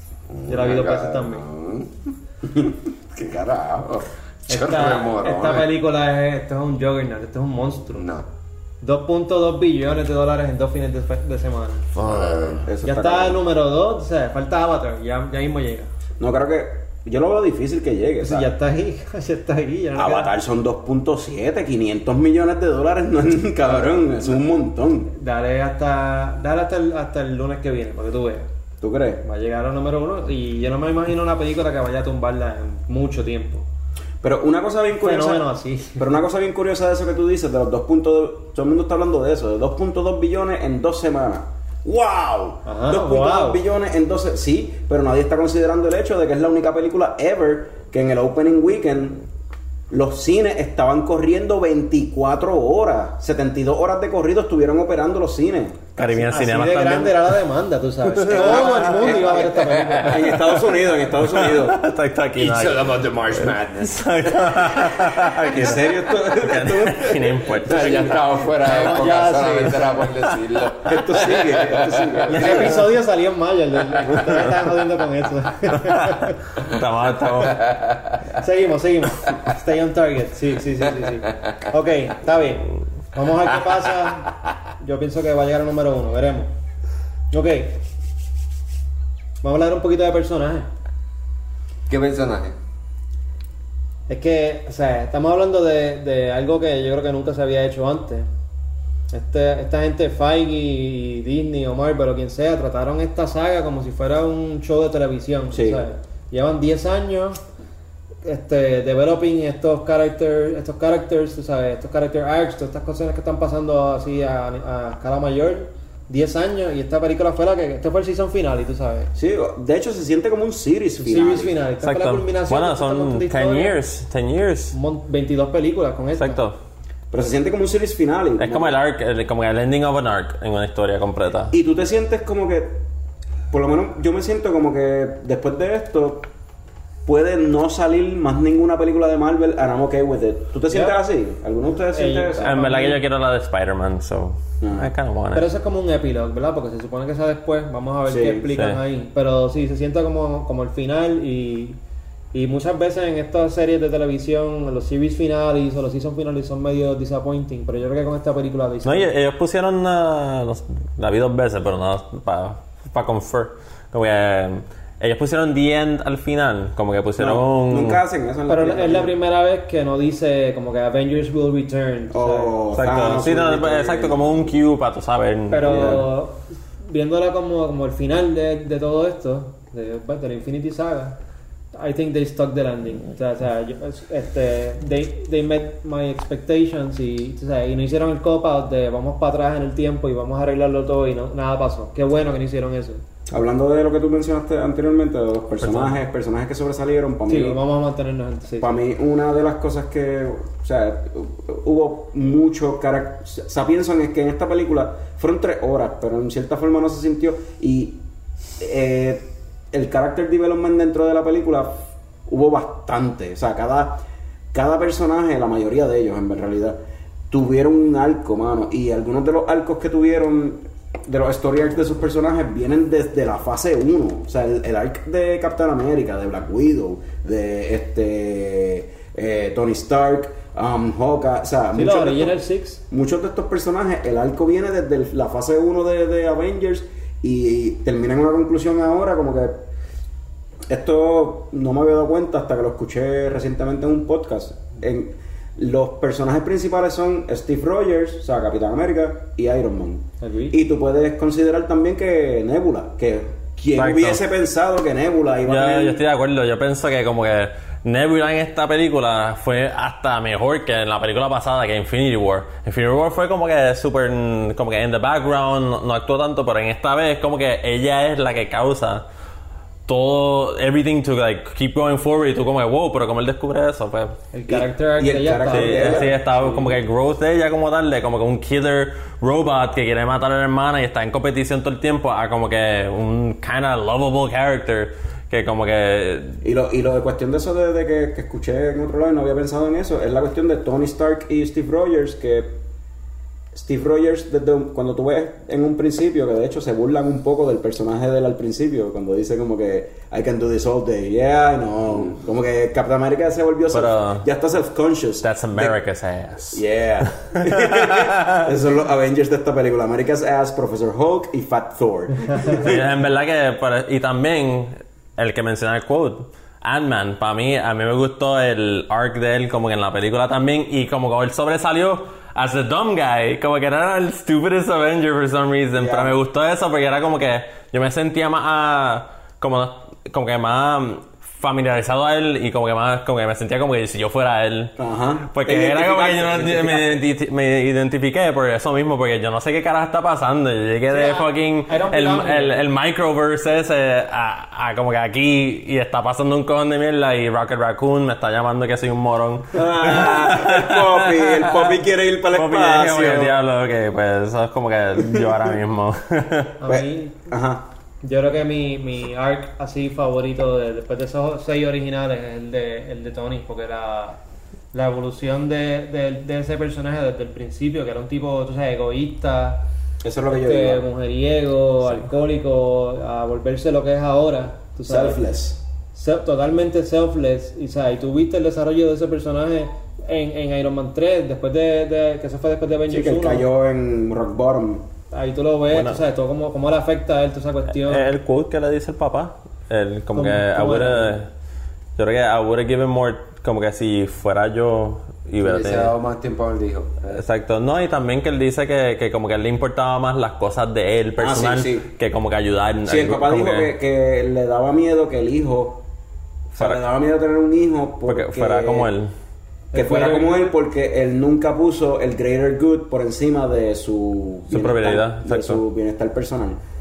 Yo la he visto Una veces también. ¿Qué carajo? Yo Esta, remoro, esta eh. película es, esto es un juggernaut, esto es un monstruo. No. 2.2 billones de dólares en dos fines de, fe- de semana. Eh, Eso Ya está el número 2, o sea, falta Avatar, ya, ya mismo llega. No creo que. Yo lo veo difícil que llegue. O sea, ¿sabes? ya está ahí, ya está ahí. Ya no queda- Avatar son 2.7, 500 millones de dólares, no es cabrón, es un montón. Dale hasta, dale hasta, el, hasta el lunes que viene, para que tú veas. ¿Tú crees? Va a llegar al número 1 y yo no me imagino una película que vaya a tumbarla en mucho tiempo. Pero una cosa bien curiosa. Fenómeno así. Pero una cosa bien curiosa de eso que tú dices, de los 2.2, todo el mundo está hablando de eso, de 2.2 billones en dos semanas. ¡Wow! 2.2 wow. billones en dos se- Sí, pero nadie está considerando el hecho de que es la única película ever que en el opening weekend los cines estaban corriendo 24 horas. 72 horas de corrido estuvieron operando los cines. Caribbean Así Cinema de grande también. era la demanda, tú sabes. Todo el mundo iba a ver esta película. En Estados Unidos, en Estados Unidos. Está, está aquí, no It's all hay. about the March Madness. ¿En serio? Esto, Aquí no importa. ya estaba fuera de época, Ya, sí. solamente era por decirlo. esto sigue, esto sigue. El episodio salió en mayo. el del- Ustedes estaban jodiendo con eso. Estamos, estamos. seguimos, seguimos. Stay on target. Sí, sí, sí, sí, sí. Ok, está bien. Vamos a ver qué pasa. Yo pienso que va a llegar al número uno. Veremos. Ok. Vamos a hablar un poquito de personajes. ¿Qué personaje? Es que, o sea, estamos hablando de, de algo que yo creo que nunca se había hecho antes. Este, esta gente, Feige, Disney o Marvel o quien sea, trataron esta saga como si fuera un show de televisión. Sí. ¿sabes? Llevan 10 años este, developing estos characters, estos characters, tú sabes, estos character arcs, todas estas cosas que están pasando así a, a escala mayor. 10 años y esta película fue la que, este fue el season final y tú sabes. Sí, de hecho se siente como un series El final. series final, esta fue la Exacto. culminación. de Bueno, esta son montón de 10 historia. years. 10 years. Mon- 22 películas con esta. Exacto. Pero se siente como un series final. Es como el arc, el- como el ending of an arc en una historia completa. Y tú te sientes como que, por lo menos yo me siento como que después de esto puede no salir más ninguna película de Marvel and I'm okay with it. ¿Tú te sientes Yeah. así? ¿Alguno de ustedes siente Eh, eso? En verdad que yo quiero la de Spider-Man, so I kind of want Mm. Pero it. eso es como un epilogue, ¿verdad? Porque se supone que sea después. Vamos a ver Sí, qué explican sí. ahí. Pero sí, se sienta como, como el final y, y muchas veces en estas series de televisión, los series finales o los season finales son medio disappointing. Pero yo creo que con esta película... lo No, hicieron. y- ellos pusieron la, los- la vi dos veces, pero no para pa confer. Como que, eh, ellos pusieron the end al final, como que pusieron No, un... Nunca hacen eso en la Pero película. es la primera vez que no dice como que Avengers will return. Oh, ¿sabes? O Exacto, Thanos, sí, no, Ultimate Warrior. exacto, como un cue para tú saber. Pero viéndola como, como el final de, de todo esto, de, pues, de la Infinity Saga, I think they stuck the landing. O sea, o sea, yo- este, they, they met my expectations y, o sea, y no hicieron el cop-out de vamos para atrás en el tiempo y vamos a arreglarlo todo y no, nada pasó. Qué bueno que no hicieron eso. Hablando de lo que tú mencionaste anteriormente, de los personajes, personajes que sobresalieron, para Sí, mí vamos a mantenernos en sí. Para mí, una de las cosas que. O sea, hubo mucho. carac- O sea, pienso en que en esta película fueron tres horas, pero en cierta forma no se sintió. Y eh, el character development dentro de la película hubo bastante. O sea, cada, cada personaje, la mayoría de ellos en realidad, tuvieron un arco, mano. Y algunos de los arcos que tuvieron, de los story arcs de sus personajes, vienen desde la fase 1. O sea, el, el arc de Captain America, de Black Widow, de este eh, Tony Stark, um, Hawkeye. O sea, Sí, muchos los de Original estos- Six. muchos de estos personajes, el arco viene desde el- la fase 1 de, de Avengers y, termina en una conclusión ahora como que esto no me había dado cuenta hasta que lo escuché recientemente en un podcast. En, los personajes principales son Steve Rogers, o sea, Capitán América, y Iron Man. Y tú puedes considerar también que Nebula, que quien Exacto. hubiese pensado que Nebula iba a Yo, tener... yo estoy de acuerdo, yo pienso que como que Nebula en esta película fue hasta mejor que en la película pasada, que Infinity War. Infinity War fue como que super, como que en the background, no, no actuó tanto, pero en esta vez como que ella es la que causa todo, everything to like keep going forward y tú como que wow, pero como él descubre eso, pues... El carácter Y que el ella carácter de estaba- ella. Sí, estaba como que el growth de ella como tal, de como que un killer robot que quiere matar a la hermana y está en competición todo el tiempo a como que un kind of lovable character que como que Y lo, y lo de cuestión de eso de, de que, que escuché en otro lado y no había pensado en eso, es la cuestión de Tony Stark y Steve Rogers, que Steve Rogers, desde un- cuando tú ves en un principio, que de hecho se burlan un poco del personaje de él al principio, cuando dice como que I can do this all day, yeah, I know. Como que Captain America se volvió self- Pero- ya está self-conscious. that's America's ass. Yeah. Esos son los Avengers de esta película, America's Ass, Professor Hulk y Fat Thor. Sí, en verdad que para- y también el que menciona el quote Ant-Man, para mí, a mí me gustó el arc de él como que en la película también y como que él sobresalió as the dumb guy, como que era el stupidest Avenger for some reason, pero me gustó eso porque era como que yo me sentía más ah, como, como que más mm, familiarizado a él y como que más como que me sentía como que si yo fuera él. Ajá. Porque era como que yo no- Identificarse, me, identi- me identifiqué por eso mismo, porque yo no sé qué carajo está pasando. Yo llegué de fucking ah, era un el, plan. el, el microverse ese a, a como que aquí y está pasando un cojón de mierda y Rocket Raccoon me está llamando que soy un morón. Ah, el Poppy, el Poppy quiere ir para el Como que yo dije, espacio. "Oye, diablo, ok, pues eso es como que yo ahora mismo. A mí, Ajá. yo creo que mi, mi arc así favorito de- después de esos seis originales es el de, el de Tony, porque la, la evolución de, de- de ese personaje desde el principio, que era un tipo, tú sabes, egoísta, Eso es lo que yo este, digo. mujeriego, alcohólico, a volverse lo que es ahora, tú sabes. Selfless. Se- totalmente selfless. Y, o sea, y tú viste el desarrollo de ese personaje en, en Iron Man 3, después de, de- que eso fue después de Sí, Avengers que él 1. cayó en Rock Bottom. Ahí tú lo ves, Bueno. Eh, tú sabes, todo cómo, cómo le afecta a él toda esa cuestión. el quote que le dice el papá, el como ¿Cómo- que I cómo era? would've- yo creo que I would have given more, como que si fuera yo y hubiera Hubiese tenido- dado más tiempo al hijo. Exacto, no, y también que él dice que, que como que le importaba más las cosas de él personal Ah, sí, sí. que como que ayudar. Sí, el papá como dijo que, que le daba miedo que el hijo. o sea, Fuera- le daba miedo tener un hijo porque, porque fuera como él. Que fuera como él porque él nunca puso el greater good por encima de su, Su probabilidad, de exacto. su bienestar personal.